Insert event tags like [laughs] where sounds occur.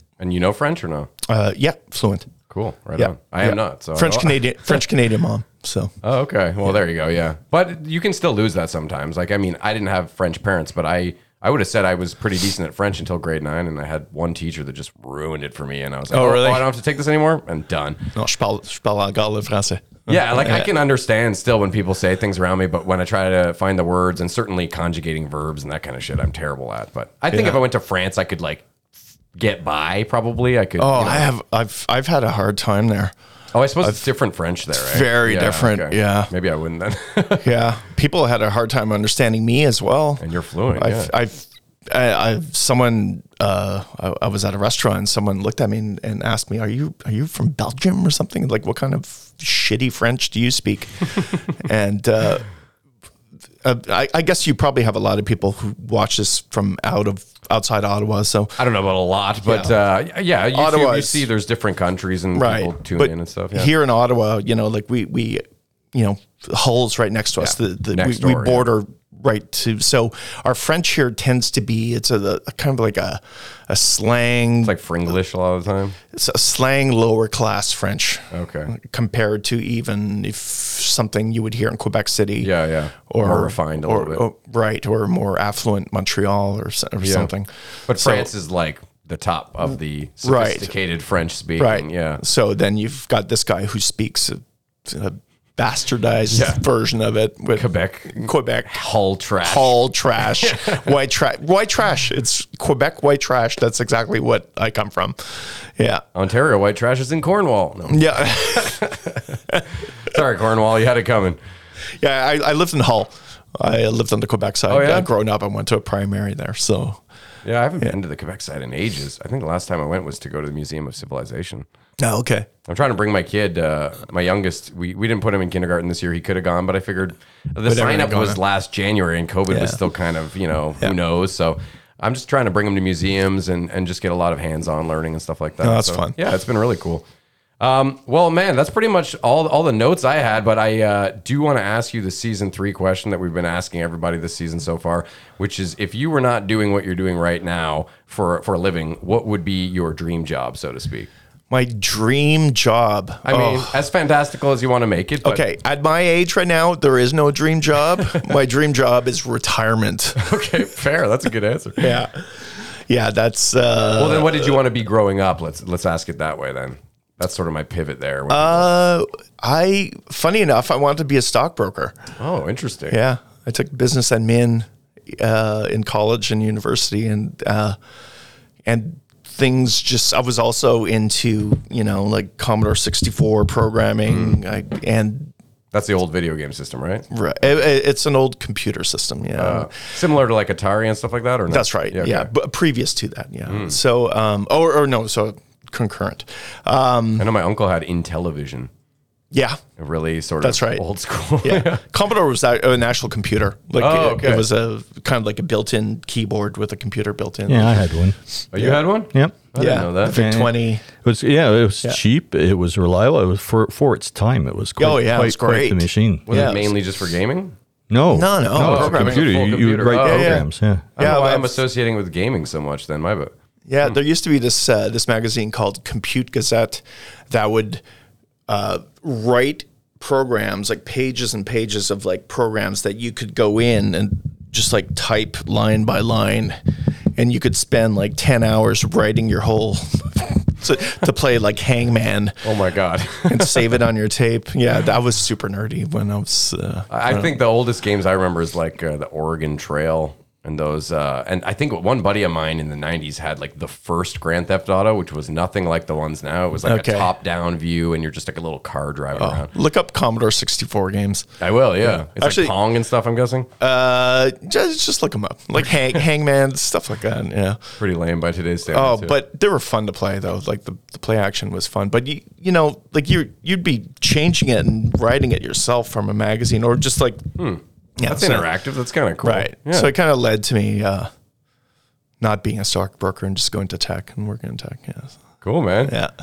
And you know French or no? uh, yeah, fluent. Cool. Right Yeah, on. I yeah. am not. So I French don't- Canadian [laughs] French Canadian mom. So Oh, okay. Well, there you go. Yeah, but you can still lose that sometimes. Like, I mean, I didn't have French parents, but I I would have said I was pretty decent at French until grade nine, and I had one teacher that just ruined it for me, and I was like, Oh, oh, really? oh, I don't have to take this anymore. I'm done. no, je parle, je parle encore le français. Yeah, like [laughs] I can understand still when people say things around me, but when I try to find the words and certainly conjugating verbs and that kind of shit, I'm terrible at. But I think if I went to France, I could like get by. Probably I could. Oh, you know- I have I've I've had a hard time there. oh, I suppose it's different French there. Right? very different, yeah. Maybe I wouldn't then. [laughs] Yeah, people had a hard time understanding me as well. and you're fluent. I've, yeah. I've, I, I've, someone, uh, I, I was at a restaurant and someone looked at me and, and asked me, are you, are you from Belgium or something? Like, what kind of shitty French do you [laughs] speak? and, uh, uh, I, I guess you probably have a lot of people who watch this from out of outside Ottawa. So, I don't know about a lot, but uh, yeah, you, Ottawa see, you is- see there's different countries and right, people tune in and stuff. Yeah. Here in Ottawa, you know, like we we, you know, Hull's right next to us. Yeah, The, the next we, door, we yeah. border right to. So our French here tends to be it's a, a kind of like a a slang it's like Fringlish a lot of the time. it's a slang lower class French. Okay. Compared to even if something you would hear in Quebec City. Yeah, yeah. Or More refined a or, little bit. or- right, or more affluent Montreal or, so- or Yeah. something. But So- France is like the top of the Right. sophisticated French speaking. Right. Yeah. So then you've got this guy who speaks a, a bastardized version of it with Quebec Quebec hull trash. [laughs] all trash, white trash, white trash. It's Quebec white trash. That's exactly what I come from. Yeah. Ontario white trash is in Cornwall. No, Yeah. [laughs] sorry, Cornwall, you had it coming. Yeah, I, I lived in Hull I lived on the Quebec side. Oh, yeah? uh, growing up, I went to a primary there. So, Yeah, I haven't been to the Quebec side in ages. I think the last time I went was to go to the Museum of Civilization. no, okay. I'm trying to bring my kid, uh, my youngest. We, we didn't put him in kindergarten this year. He could have gone, but I figured the sign up everything was going- last January and COVID Yeah. was still kind of, you know, Yeah. who knows. So I'm just trying to bring him to museums and, and just get a lot of hands on learning and stuff like that. No, that's So, fun. Yeah, it's been really cool. Um, well, man, that's pretty much all, all the notes I had, but I uh, do want to ask you the season three question that we've been asking everybody this season so far, which is if you were not doing what you're doing right now for, for a living, what would be your dream job, so to speak? My dream job. Oh, I mean, as fantastical as you want to make it. But okay. At my age right now, there is no dream job. my dream job is retirement. [laughs] Okay, fair. That's a good answer. [laughs] yeah. Yeah. That's, uh, Well, then, what did you want to be growing up? Let's let's ask it that way. Then that's sort of my pivot there. When- uh, I, funny enough, I wanted to be a stockbroker. oh, interesting. Yeah, I took business admin uh, in college and university, and uh, and things just. I was also into you know like Commodore sixty four programming, I, and That's the old video game system, right? re- it, it- it's an old computer system. Yeah, Uh, similar to like Atari and stuff like that, or no? that's right. Yeah, okay. but previous to that, yeah. So, um, or or no, so concurrent. Um, I know my uncle had Intellivision. yeah. A Really, sort That's of right. old school. Yeah, [laughs] Commodore was a- an actual computer. Like Oh, it- it, okay. was a kind of like a built-in keyboard with a computer built in. Yeah, I had one. [laughs] Oh, you had one? Yep. I didn't know that. the VIC Yeah. twenty. It was yeah, it was cheap. It was reliable. It was for for its time. It was quite, Oh, yeah, it quite, was quite the great. machine. Was Yeah, it it was- mainly just for gaming? No, No, no, no. It's a programming, computer. full You, you would computer. write Oh, yeah, yeah. programs. Yeah. I don't Yeah, know why well, I'm Hmm. that's- associating with gaming so much. Then my but Yeah, there used to be this uh, this magazine called Compute Gazette that would uh, write programs like pages and pages of like programs that you could go in and just like type line by line, and you could spend like ten hours writing your whole [laughs] to, to play like Hangman Oh my god. [laughs] and save it on your tape. Yeah, that was super nerdy when I was. Uh, I think the oldest games I remember is like uh, the Oregon Trail and those. Uh, and I think one buddy of mine in the '90s had like the first Grand Theft Auto, which was nothing like the ones now. It was like Okay. Oh. a top-down view, and you're just like a little car driving around. look up Commodore sixty four games. I will, yeah. It's Actually- like Pong and stuff. I'm guessing. Uh, just just look them up, like hang, [laughs] Hangman stuff like that. Yeah. Pretty lame by today's Oh, standards. yeah. but they were fun to play though. Like the, the play action was fun, but you you know like you you'd be changing it and writing it yourself from a magazine or just like yeah, Hmm. that's so- interactive. That's kind of cool, right? Yeah. So it kind of led to me uh, not being a stockbroker and just going to tech and working in tech. Yeah, cool, man. yeah.